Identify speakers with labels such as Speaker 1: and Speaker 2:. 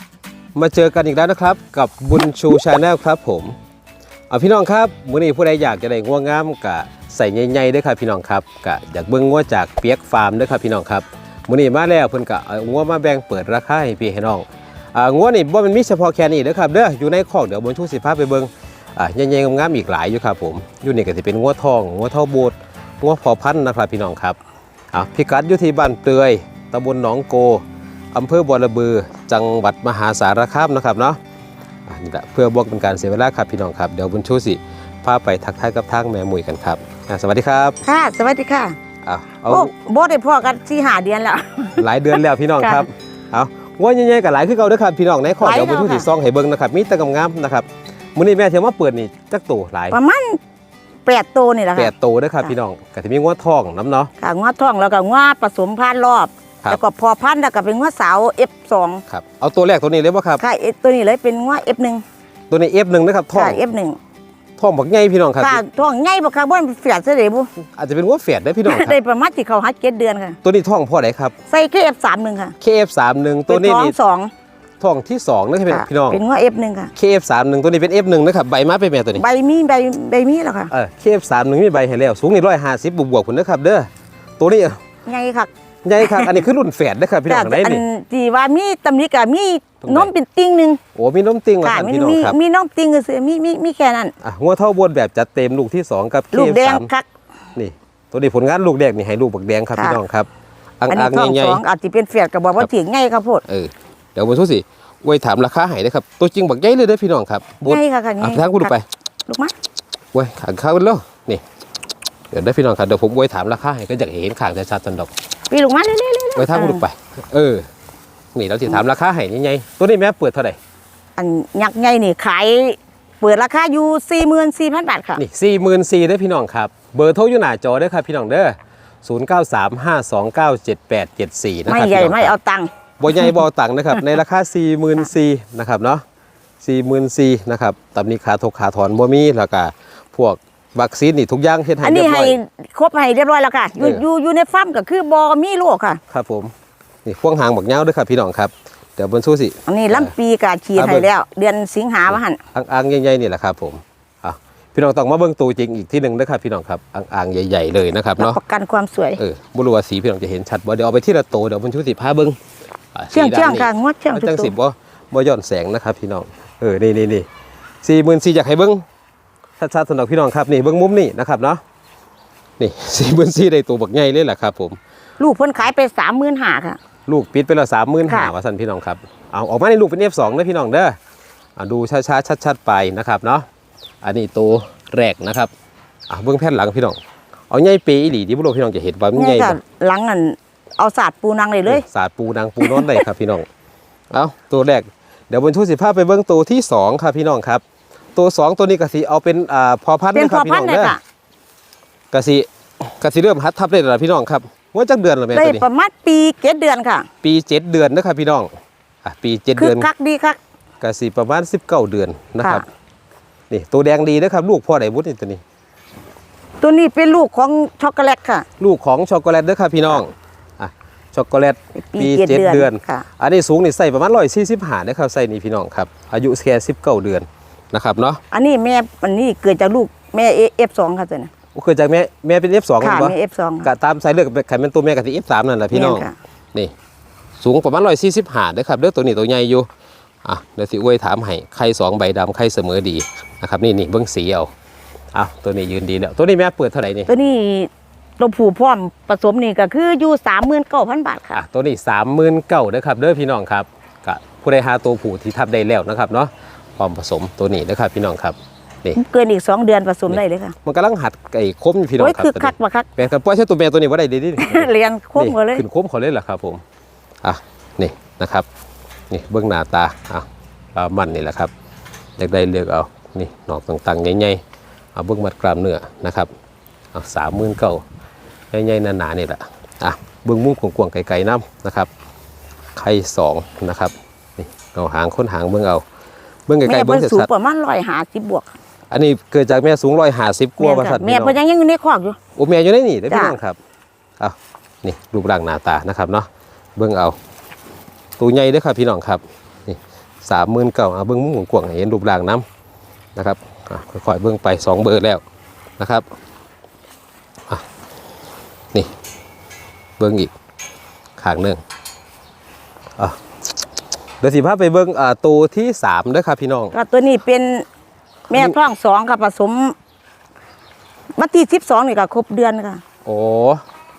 Speaker 1: มาเจอกันอีกแล้วนะครับ กับบุญชูชาแนลครับผมเอาพี่น้องครับมื้อนี้ผู้ใดอยากจะได้ง่วงงามกะใส่ใหญ่ๆด้วยครับพี่น้องครับกะอยากเบิ่งง่วจากเปียกฟาร์มด้วยครับพี่น้องครับมื้อนี้มาแล้วเพิ่นกะง่วมาแบ่งเปิดราคาให้พี่ให้น้องอ่าง่วนี่บ่มันมีเฉพาะแค่นี้เด้อครับเด้ออยู่ในคอกเดี๋ยวบุญชูสิพาไปเบิ่งอ่าใหญ่ๆงามๆอีกหลายอยู่ครับผมอยู่นี่ก็สิเป็นง่วทองง่วเท่าโบดง่วพอพันธุ์นะครับพี่น้องครับอ่าพิกัดอยู่ที่บ้านเตยตำบลหนองโก อำเภอบัวระบือ จังหวัดมหาสารคามนะครับเนาะอะนี่แหละเพื่อบวกเป็นการเสียเวลาครับพี่น้องครับ เดี๋ยวบุญชูสิพาไปทักทายกับทางแม่หมุยกันครับอะสวัสดีครับ
Speaker 2: ค่ะ สวัสดีค่ะ
Speaker 1: อะเอา
Speaker 2: โอ้โบได้พ่อกันที่หาเดือนแล้ว
Speaker 1: หลายเดือนแล้วพี่น้อง
Speaker 2: ค่ะ
Speaker 1: ครับเอาว่าใหญ่ๆกับหลายคือเก่าเด้อครับพี่น้องในขอ
Speaker 2: หลาย
Speaker 1: เดี๋ยวบุญชู
Speaker 2: แล้ว
Speaker 1: สิ
Speaker 2: ค่ะ
Speaker 1: ซองให้เบิ่งนะครับมีแต่กำงามนะครับมื้อนี้แม่เทียมว่าเปิดนี่จักโตหลาย
Speaker 2: ประมาณแปดตัวนี่แหละ
Speaker 1: แป
Speaker 2: ค่ะ
Speaker 1: ดโตเด้อครับ
Speaker 2: ค่ะ
Speaker 1: พี่น้องก็สิมีงัวทองน้ำเนาะ
Speaker 2: ค่ะงวท้องแล้วก็งวผสมพันธุ์รอบ
Speaker 1: ครับ
Speaker 2: แล้วก็พอพันธุ์แล้วก็เป็นงวสาว F2
Speaker 1: ครับเอาตัวแรกตัวนี้เลยบ่ครับ
Speaker 2: ค่ะเอตัวนี้เลยเป็นงว F1
Speaker 1: ตัวนี้ F1 นะครับทอง
Speaker 2: ค่ะ F1
Speaker 1: ทองบักใหญ่พี่น้องครับ
Speaker 2: ค่ะท้องใหญ่บ่ค่ะบ่เฟียดซะเด้บุ
Speaker 1: อาจจะเป็นงัวแฝดได้อพี่น้องค
Speaker 2: ได้
Speaker 1: รับ
Speaker 2: ประมาณที่เขาหัดเจ็ดเดือนค่ะ
Speaker 1: ตัวนี้ทองพ่อไหนครับ
Speaker 2: ใส่แค่ F31 ค่ะ
Speaker 1: KF31 ตัวนี้
Speaker 2: เป็นท้อง
Speaker 1: นี่
Speaker 2: สอง
Speaker 1: ทองที่2นะครับ
Speaker 2: ค่ะ
Speaker 1: พี่น้อง
Speaker 2: เป็นงว F1 ค่ะ
Speaker 1: KF31 ตัวนี้เป็น F1 นะครับใบมาเป็นแม่ตัวนี้
Speaker 2: ใบมีใบใบมีแล้วค่ะ
Speaker 1: เออ KF31 มีใบให้แล้วสูงนี่150บวกบวกๆพุ่นนะครับเด้อตัวนี้
Speaker 2: ใหญ่ค่ะ
Speaker 1: ใหญ่ครับอันนี้คือรุ่นแฝดนะครับพี่น้องได้
Speaker 2: อัน
Speaker 1: นี่
Speaker 2: ที่ว่ามีตำหนิก็มี
Speaker 1: ตรงไหน
Speaker 2: นมเป็นติ่งหนึง
Speaker 1: โอ้มีน้มติงแล้ว
Speaker 2: ค่ะ
Speaker 1: ครับ
Speaker 2: มี
Speaker 1: พี่น้อง
Speaker 2: มี
Speaker 1: ครับ
Speaker 2: มีน้องติ่งก็คือมีมีมีแค่นั้น
Speaker 1: อะหัวเท่าบนแบบจัดเต็มลูกที่2กับ
Speaker 2: ลูกแดง
Speaker 1: KF3
Speaker 2: คัก
Speaker 1: นี่ตัวนี้ผลงานลูกแดงนี่ให้ลูกบักแดงครับ
Speaker 2: ค่ะ
Speaker 1: พี่น้องครับอัง
Speaker 2: อัน
Speaker 1: อั
Speaker 2: นี้
Speaker 1: ง
Speaker 2: ท้อง
Speaker 1: ใหญ่
Speaker 2: สองอาจจะเป็นเฟียดก็บอกว่าถึงง่ายครับพูด
Speaker 1: ๆเออเดี๋ยวผมสู้สิไว้ถามราคาให้นะครับ ตัวจริงบักใหญ่เลยเด้อพี่น้องครับบด
Speaker 2: ง่ายค่ะค่ะ
Speaker 1: อะ
Speaker 2: ง่าย
Speaker 1: ทางกูดูไป
Speaker 2: ลูกมา
Speaker 1: เว้ยขางข้าวกันแล้วนี่เดี๋ยวได้พี่น้องครับเดี๋ยวผมไว้ถามราคาให้ก็อยากเห็นขางจะชัดๆสันดอก
Speaker 2: พี่ลูกมาเรื่อยๆ
Speaker 1: ไว้ทางกูดูไป เออ นี่เราจะถามราคาให้ยังไงตัวนี้แม่เปิดเท่าไหร่
Speaker 2: อันยักษ์ใหญ่นี่ขายเปิดราคาอยู่สี่หมื่นสี่พันบาทค่ะ
Speaker 1: นี่สี่หมื่นสี่ได้อพี่น้องครับ เบอร์โทรอยู่หน้าจอเด้อครับพี่น้องเด้อศูนย์เก้าสามห้าสองเก้าเจ็ดแปดเจ็ดสี่นะ
Speaker 2: ไม่
Speaker 1: ครับ
Speaker 2: ใหญ่
Speaker 1: พี่น้อง
Speaker 2: ไม่
Speaker 1: ค
Speaker 2: เอา
Speaker 1: รับ
Speaker 2: ตังค์
Speaker 1: บ่ใหญ่บ่ตังค์นะครับ ในราคาสี่หมื่นสี่นะครับเนาะสี่หมื่นสี่นะครับตำหนี้ขาถกขาถอนบ่มีแล้วก็พวก วัคซีนนี่ทุกอย่างเฮ็ดให้
Speaker 2: อัน
Speaker 1: เรี
Speaker 2: นี้
Speaker 1: ยบร้
Speaker 2: ให้
Speaker 1: อย
Speaker 2: ครบให้เรียบร้อยแล้วค่ะอยู่
Speaker 1: เออ
Speaker 2: อ
Speaker 1: อ
Speaker 2: ยู่อยู่ในฟาร์มก็คือบอมีลูกค่ะ
Speaker 1: ครับผมนี่พ่วงหางบักเหง้าด้วยครับพี่น้องครับเดี๋ยวบนสู้สิ
Speaker 2: อันนี้ลำปีกาฉีด
Speaker 1: ครับ
Speaker 2: ให้แล้ว เดือนสิงหาว่าหัน
Speaker 1: อ่างอ่างใหญ่ๆนี่แหละครับผมอะพี่น้องต้องมาเบิ่งตัวจริงอีกที่หนึ่งนะครับพี่น้องครับอ่างอ่างใหญ่ ๆเลยนะครับ
Speaker 2: รับ
Speaker 1: เนาะ
Speaker 2: ประกันความสวย
Speaker 1: เออบุรุษสีพี่น้องจะเห็นชัดบ่เดี๋ยวเอาไปที่ละโตเดี๋ยวบนชุดสิพาเบิ่งอะ
Speaker 2: เชื่อง
Speaker 1: สีดำ
Speaker 2: เชื่อง
Speaker 1: นี่
Speaker 2: ค่ะงวดเชื่อง
Speaker 1: มัน
Speaker 2: ทุก
Speaker 1: จัง
Speaker 2: ตั
Speaker 1: สิ
Speaker 2: ว
Speaker 1: บ่บ่ย้อนแสงนะครับพี่น้อง เออ นี่นี่นี่สี่หมื่นสี่อยากให้เบิ้ง ชัดๆสำหรับพี่น้องครับนี่เบิ้งมุมนี่นะครับเนาะนี่สี่หมื่นสี่ได้ตัวบักใหญ่เลยแหละครับ ผม
Speaker 2: ลูกเพิ่นขายไปสามหมื่นห้าค่ะ
Speaker 1: ลูกปิดไปแล้วสามหมื่นห้า
Speaker 2: ค่ะ
Speaker 1: ว่าสันพี่น้องครับเอาออกมาในลูกเป็น F2 เด้อพี่น้องเด้ออะดูช้าๆชัด ๆ ไปนะครับเนาะอันนี้ตัวแรกนะครับอะเบิ้งแผ่นหลังพี่น้องเอาใหญ่ปีอีหลีที่บุรุษพี่น้องจะเห็นว่ามันให
Speaker 2: นี่
Speaker 1: ญ่
Speaker 2: ค่ะ
Speaker 1: บ่
Speaker 2: หลังนั่นเอาศาสตร์ปูนังเลยเลย
Speaker 1: สาดปูนางปูนอนเลยครับพี่น้องเอาตัวแรกเดี๋ยวบนชุดสิภาพไปเบิ้งตัวที่สองครับพี่น้องครับ ตัวสองตัวนี้กสิเอาเป็นอ่าพอพันธุ์
Speaker 2: เป็น
Speaker 1: นะค
Speaker 2: พ
Speaker 1: รั
Speaker 2: อบ
Speaker 1: พี่
Speaker 2: พั
Speaker 1: น้
Speaker 2: น
Speaker 1: อง
Speaker 2: ธุ์เลย
Speaker 1: เด้อ
Speaker 2: ค่ะ
Speaker 1: กสิกสิเริ่มฮัดทับได้แล้วล่ะพี่น้องครับว่าจักเดือนละแม่
Speaker 2: ได้
Speaker 1: ตัวนี้
Speaker 2: ประมาณปีเจ็ดเดือนค่ะ
Speaker 1: ปีเจ็ดเดือนนะครับพี่น้องอะปีเจ็ด
Speaker 2: คื
Speaker 1: เดื
Speaker 2: อ
Speaker 1: อน
Speaker 2: คักดีคัก
Speaker 1: กสิประมาณสิบเก้าเดือนนะครับ
Speaker 2: ค่ะ
Speaker 1: นี่ตัวแดงดีนะครับลูกพ่อไหนบุตรนี่ตัวนี้
Speaker 2: ตัวนี้เป็นลูกของช็อกโกแลตค่ะ
Speaker 1: ลูกของช็อกโกแลตเด้อครับพี่น้องอะช็อกโกแลต
Speaker 2: ปี
Speaker 1: ปี
Speaker 2: เจ็ด
Speaker 1: เจ็ด
Speaker 2: เดื
Speaker 1: เดือ
Speaker 2: อนนค่ะ
Speaker 1: อันนี้สูงนี่ใส่ประมาณร้อยสี่สิบห้านะครับใส่นี่พี่น้องครับอายุแค่สิบเก้าเดือน นะครับเนาะ
Speaker 2: อันนี้แม่อันนี้เกิดจากลูกแม่เอฟสองค่ะตัวนี้
Speaker 1: เกิดจากแม่แม่เป็น F2
Speaker 2: ค่ะ
Speaker 1: หรือ
Speaker 2: แม่เอฟสอง
Speaker 1: กะตามสายเลือดไขมันตัวแม่กับที่ F3 นั่นแหละพี่น้อง
Speaker 2: ค่ะ
Speaker 1: นี่สูงประมาณ145เด้อครับเด้อตัวนี้ตัวใหญ่อยู่อะเดี๋ยวสิอวยถามให้ไข่สองใบดำไข่เสมอดีนะครับนี่นี่เบิ่งสีเอาอะตัวนี้ยืนดีแล้วตัวนี้แม่เปิดเท่าไหร่นี่
Speaker 2: ตัวนี้ตัวผูพร้อมผสมนี่ก็คืออยู่สามหมื่นเก้าพันบาทค่ะ
Speaker 1: อะตัวนี้39,000เด้อครับเด้อพี่น้องครับกะผู้ใดหาตัวผู้ที่ทับได้แล้วนะครับเนาะ พร้อมผสมตัวนี้เด้อครับพี่น้องครับนี่
Speaker 2: เกินอีกสองเดือนผสมได้เลยค่ะ
Speaker 1: มันกำลังหัดไก่คมอยู่พี่น้อง
Speaker 2: โอ้ย
Speaker 1: ครับ
Speaker 2: คือ
Speaker 1: ตัว
Speaker 2: คัก
Speaker 1: นี้
Speaker 2: ว่าคัก
Speaker 1: แม่นครับปล่อยใช้ตัวแม่ตัวนี้ว่าได้ดีดิ
Speaker 2: เรียนโค้งมาเลย
Speaker 1: ขึ้นโค้มเขาเลยเหรอครับผมอะนี่นะครับ นี่เบื้องหน้าตาอะปลามันนี่แหละครับเล็กได้เลือกเอานี่หนอกต่างๆใหญ่ๆเอาเบื้องมัดกรามเนื้อนะครับเอาสามหมื่นเก้าใหญ่ๆหนาๆนี่แหละอะเบื้องมุ้งกวางๆไกลๆน้ำนะครับไข่สองนะครับนี่เอาหางค้นหางเบื้องเอา เบื้องไก
Speaker 2: แม่
Speaker 1: ลๆเบื้
Speaker 2: เพิ่
Speaker 1: อง
Speaker 2: นสูง
Speaker 1: ชัด
Speaker 2: ประมาณร้อยห้าสิบบวก
Speaker 1: ๆอันนี้เกิดจากแม่สูงร้อยห้าสิบกว่า
Speaker 2: แม่
Speaker 1: ว่า
Speaker 2: ค่ะ
Speaker 1: สัตว์
Speaker 2: แม่
Speaker 1: พี่น้อง
Speaker 2: เพิ่นยังอยู่ในคอกอยู่
Speaker 1: โอ้แม่อยู่ในนี่ได้อพี่
Speaker 2: จ้ะ
Speaker 1: น้องครับเอานี่รูปร่างหน้าตานะครับเนาะเบิ่งเอาตัวใหญ่เด้อครับพี่น้องครับนี่สามหมื่นเก้าเอาเบิ้งมุ้งกวางให้เห็นรูปร่างน้ำนะครับอะค่อยๆเบิ้งไปสองเบอร์แล้วนะครับอะนี่เบิ้งอีกข้างหนึ่งอะ เดี๋ยวสิพาไปเบิ้งอ่าตัวที่สามเด้อครับพี่น้อง
Speaker 2: ก็ตัวนี้เป็นแม่ท้องสองค่ะผสมวันที่สิบสองนี่ก็ครบเดือนค่ะ
Speaker 1: โอ้